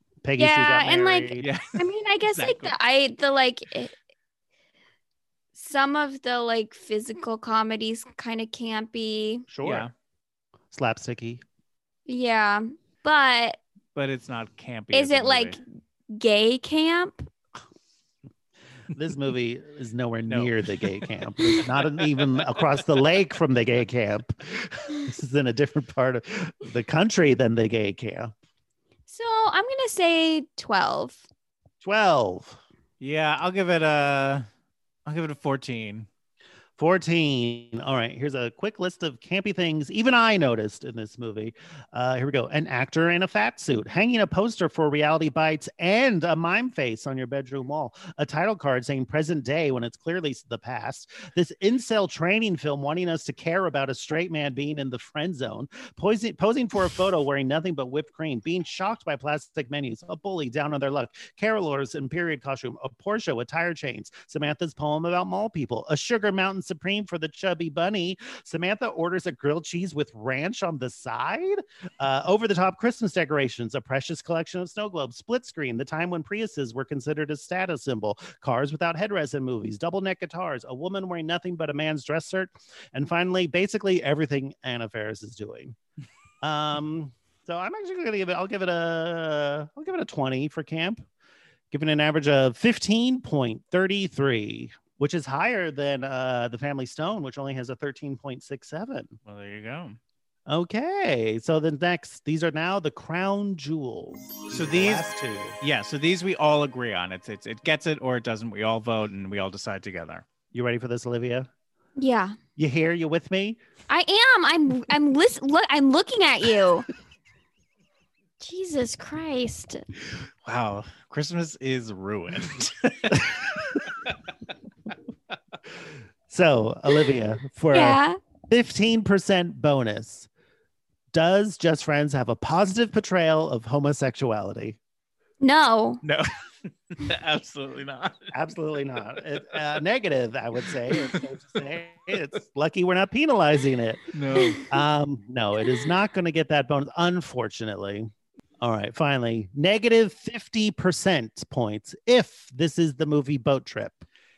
Peggy Sue Yeah, got and, like, married. Yeah. I mean, I guess Exactly. like the I the like it, some of the like physical comedies kind of campy. sure, Yeah. slapsticky. Yeah. But But it's not campy. is as a it like movie. gay camp? This movie is nowhere No. near the gay camp. It's not an, even across the lake from the gay camp. This is in a different part of the country than the gay camp. So I'm gonna say twelve. Twelve. Yeah, I'll give it a I'll give it a 14. 14. All right, here's a quick list of campy things even I noticed in this movie. Uh, here we go. An actor in a fat suit, hanging a poster for Reality Bites and a mime face on your bedroom wall, a title card saying present day when it's clearly the past, this incel training film wanting us to care about a straight man being in the friend zone, posing, posing for a photo wearing nothing but whipped cream, being shocked by plastic menus, a bully down on their luck, carolers in period costume, a Porsche with tire chains, Samantha's poem about mall people, a Sugar Mountain Supreme for the chubby bunny. Samantha orders a grilled cheese with ranch on the side, uh, over the top Christmas decorations, a precious collection of snow globes, split screen, the time when Priuses were considered a status symbol, cars without headrests in movies, double neck guitars, a woman wearing nothing but a man's dress shirt, and finally, basically everything Anna Faris is doing. Um, so I'm actually going to give it. I'll give it a. I'll give it a 20 for camp, giving an average of 15.33, which is higher than uh, the Family Stone, which only has a 13.67. Well, there you go. Okay, so the next these are now the crown jewels. So the these- last two. Yeah, so these we all agree on. It's it's it gets it or it doesn't. We all vote and we all decide together. You ready for this, Olivia? Yeah. You here? You with me? I am. I'm I'm listen look I'm looking at you. Jesus Christ. Wow, Christmas is ruined. So, Olivia, for a Yeah. 15% bonus. Does Just Friends have a positive portrayal of homosexuality? No. no. Absolutely not. Absolutely not. It, uh, negative, I would say. It's, safe to say. It's lucky we're not penalizing it. No. Um, no, it is not going to get that bonus, unfortunately. All right, finally, negative 50% points if this is the movie Boat Trip.